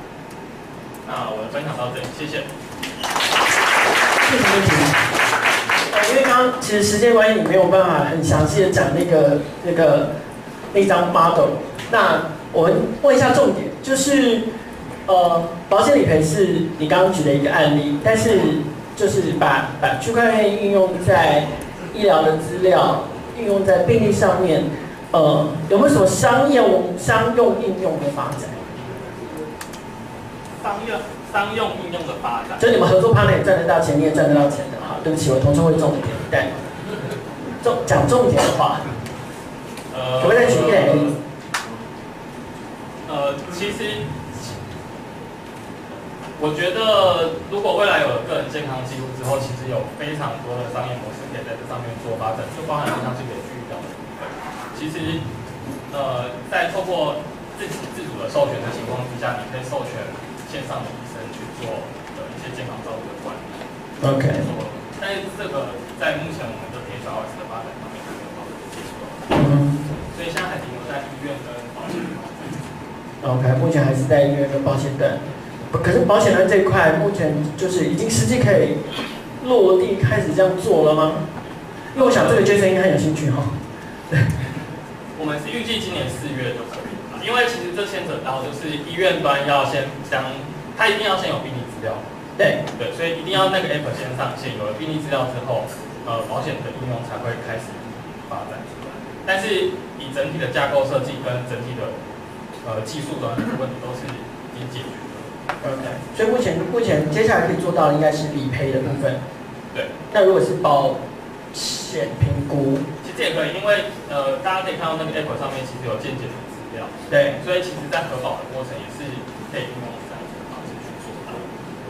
那我分享到这里，谢谢。谢谢。因为刚刚其实时间关系，你没有办法很详细的讲那个那个那张 model。那我问一下重点，就是呃，保险理赔是你刚刚举的一个案例，但是就是把把区块链运用在医疗的资料，运用在病例上面，呃，有没有什么商业商用应用的发展？商用商用应用的发展，就你们合作 partner 也赚得到钱，你也赚得到钱的哈。对不起，我同时会重点，但重讲重点的话，呃，可不可以再举一个例子？呃，其实我觉得，如果未来有了个人健康记录之后，其实有非常多的商业模式可以在这上面做发展，就包含像是远距医疗的部分。其实，呃，在透过自己自主的授权的情况之下，你可以授权线上的医生去做的一些健康照顾的管理。OK。但是这个在目前我们的偏小二次的发展方面还没有到结束，嗯，所以现在还停留在医院跟保险端。OK，目前还是在医院跟保险端。可是保险端这一块，目前就是已经实际可以落地开始这样做了吗？因为我想这个 Jason 应该很有兴趣哈。对，我们是预计今年四月就可以了，因为其实这牵扯到就是医院端要先将，他一定要先有病历资料。对对，所以一定要那个 app 先上线，有了病历资料之后，呃，保险的应用才会开始发展出来。但是以整体的架构设计跟整体的呃技术端的问题都是已经解决了。OK，所以目前目前接下来可以做到的应该是理赔的部分。对。那如果是保险评估，其实也可以，因为呃大家可以看到那个 app 上面其实有健检的资料。对。所以其实在核保的过程也是可以应用。